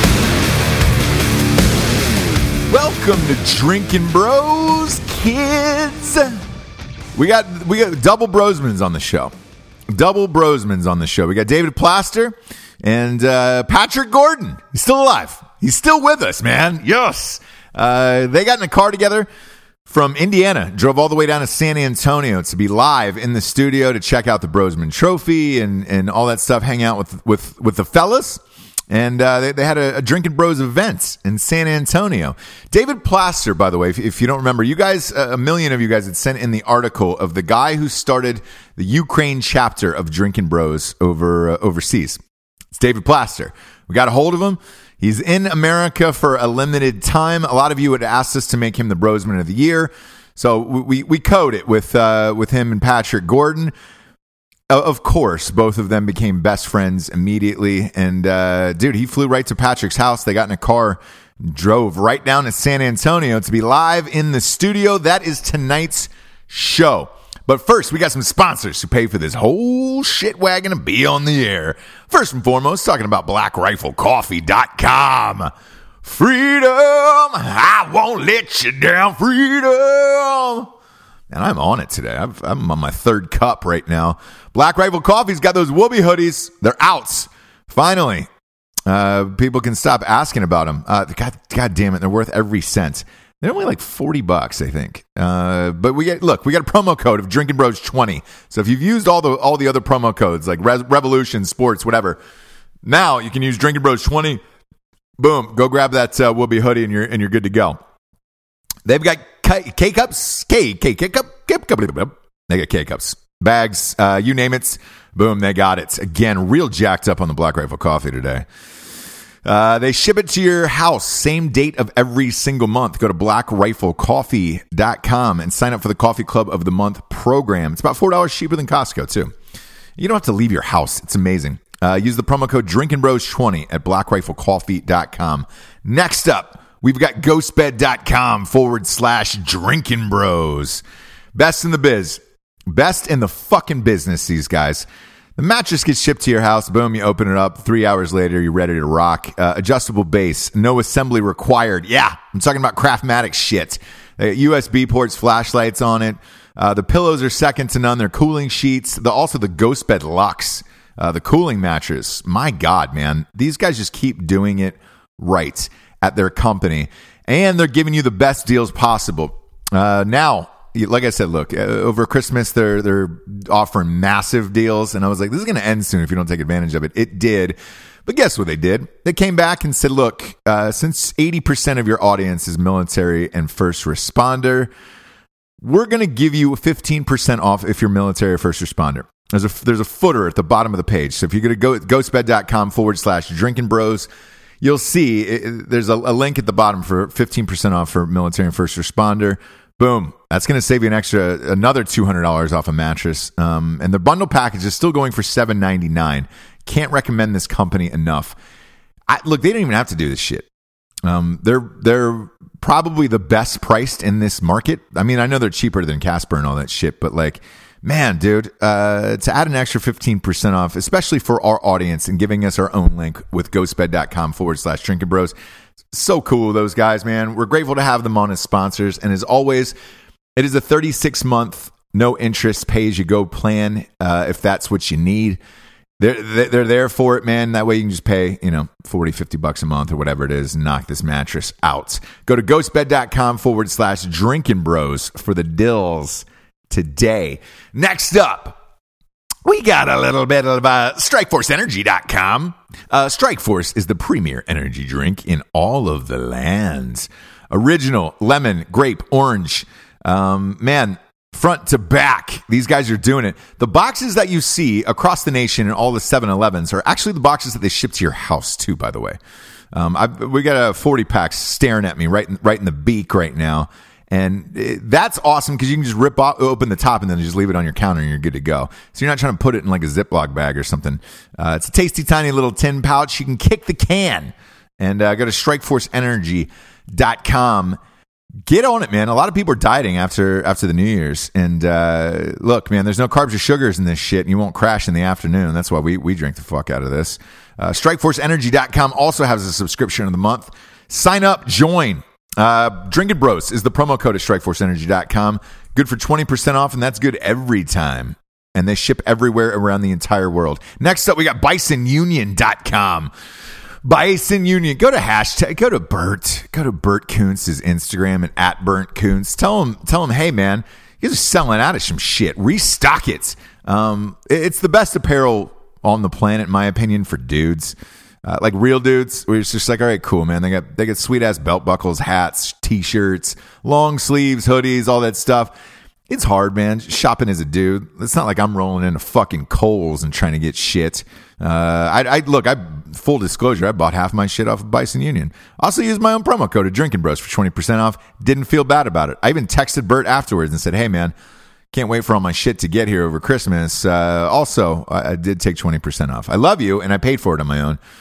Welcome to Drinking Bros, kids. We got we got double brosmans on the show. Double brosmans on the show. We got David Plaster and uh, Patrick Gordon. He's still alive. He's still with us, man. Yes. Uh, they got in a car together from Indiana, drove all the way down to San Antonio to be live in the studio to check out the Brosman Trophy and, and all that stuff, hang out with, with, with the fellas. And uh, they, they had a, a Drinking Bros event in San Antonio. David Plaster, by the way, if, if you don't remember, you guys, uh, a million of you guys had sent in the article of the guy who started the Ukraine chapter of Drinking Bros over uh, overseas. It's David Plaster. We got a hold of him. He's in America for a limited time. A lot of you had asked us to make him the Brosman of the Year, so we we, we code it with uh, with him and Patrick Gordon. O- Uh, Of course, both of them became best friends immediately. And uh, dude, he flew right to Patrick's house. They got in a car, drove right down to San Antonio to be live in the studio. That is tonight's show. But first, we got some sponsors who pay for this whole shit wagon to be on the air. First and foremost, talking about blackriflecoffee.com. Freedom! I won't let you down, freedom! And I'm on it today. I've, I'm on my third cup right now. Black Rifle Coffee's got those Wooby hoodies. They're outs. Finally, uh, people can stop asking about them. Uh, God, God damn it, they're worth every cent. They're only like forty bucks, I think. Uh, but we get look, we got a promo code of Drinking Bros twenty. So if you've used all the all the other promo codes like Re- Revolution Sports, whatever, now you can use Drinking Bros twenty. Boom, go grab that uh, Whoopi hoodie and you're and you're good to go. They've got K K cups, K K K cup, K cup. blah, blah, blah. They got K cups, bags, uh, you name it. Boom, they got it. Again, real jacked up on the Black Rifle Coffee today. Uh, they ship it to your house, same date of every single month. Go to blackriflecoffee.com and sign up for the Coffee Club of the Month program. It's about $4 cheaper than Costco, too. You don't have to leave your house. It's amazing. Uh, use the promo code DrinkinBros20 at blackriflecoffee.com. Next up, we've got ghostbed.com forward slash drinking bros. Best in the biz. Best in the fucking business, these guys. The mattress gets shipped to your house. Boom, you open it up. Three hours later, you're ready to rock. Uh, adjustable base, no assembly required. Yeah, I'm talking about Craftmatic shit. Uh, They got USB ports, flashlights on it. Uh, the pillows are second to none. They're cooling sheets. The, also, the Ghost Bed Lux, uh, the cooling mattress. My God, man. These guys just keep doing it right at their company. And they're giving you the best deals possible. Uh, now, like I said, look uh, over Christmas they're they're offering massive deals, and I was like, this is going to end soon if you don't take advantage of it. It did, but guess what they did? They came back and said, look, uh, since eighty percent of your audience is military and first responder, we're going to give you 15% off if you're military or first responder. There's a, there's a footer at the bottom of the page. So if you're going to go at ghostbed.com forward slash drinking bros, you'll see it, it- there's a, a link at the bottom for 15% off for military and first responder. Boom. That's going to save you an extra, another $200 off a mattress. Um, and the bundle package is still going for $799. Can't recommend this company enough. I, look, they don't even have to do this shit. Um, they're they're probably the best priced in this market. I mean, I know they're cheaper than Casper and all that shit, but like, man, dude, uh, to add an extra fifteen percent off, especially for our audience, and giving us our own link with ghostbed.com forward slash drinking bros. So cool, those guys, man. We're grateful to have them on as sponsors, and as always, it is a 36 month no interest pay as you go plan uh, if that's what you need. They're, they're they're there for it, man. That way you can just pay, you know, 40, 50 bucks a month or whatever it is and knock this mattress out. Go to ghostbed.com forward slash drinking bros for the dills today. Next up, we got a little bit of uh, StrikeForceEnergy.com. Uh, Strikeforce is the premier energy drink in all of the lands. Original, lemon, grape, orange. Um, man, front to back, these guys are doing it. The boxes that you see across the nation in all the 7 Elevens are actually the boxes that they ship to your house, too, by the way. Um, I, we got a 40 pack staring at me right in, right in the beak right now. And it, that's awesome because you can just rip off, open the top and then just leave it on your counter and you're good to go. So you're not trying to put it in like a Ziploc bag or something. Uh, it's a tasty, tiny little tin pouch. You can kick the can and uh, go to strikeforceenergy.com Get on it, man. A lot of people are dieting after after the New Year's, and uh, look, man, there's no carbs or sugars in this shit, and you won't crash in the afternoon. That's why we we drink the fuck out of this. Uh, StrikeForceEnergy.com also has a subscription of the month. Sign up, join. Uh, Drinking Bros is the promo code at StrikeForceEnergy.com. Good for twenty percent off, and that's good every time and they ship everywhere around the entire world. Next up, we got bisonunion.com. Bison Union, go to hashtag, go to Bert, go to Bert Kuntz's Instagram and at Bert Kuntz. Tell him, tell him, hey man, you guys are selling out of some shit. Restock it. Um, it- it's the best apparel on the planet, in my opinion, for dudes. Uh, like real dudes, where it's just like, all right, cool, man. They got they got sweet ass belt buckles, hats, t shirts, long sleeves, hoodies, all that stuff. It's hard, man. Shopping as a dude. It's not like I'm rolling into fucking Kohl's and trying to get shit. Uh, I, I look. I full disclosure. I bought half my shit off of Bison Union. Also used my own promo code at Drinking Bros for twenty percent off. Didn't feel bad about it. I even texted Bert afterwards and said, "Hey, man, can't wait for all my shit to get here over Christmas." Uh, also, I, I did take twenty percent off. I love you, and I paid for it on my own.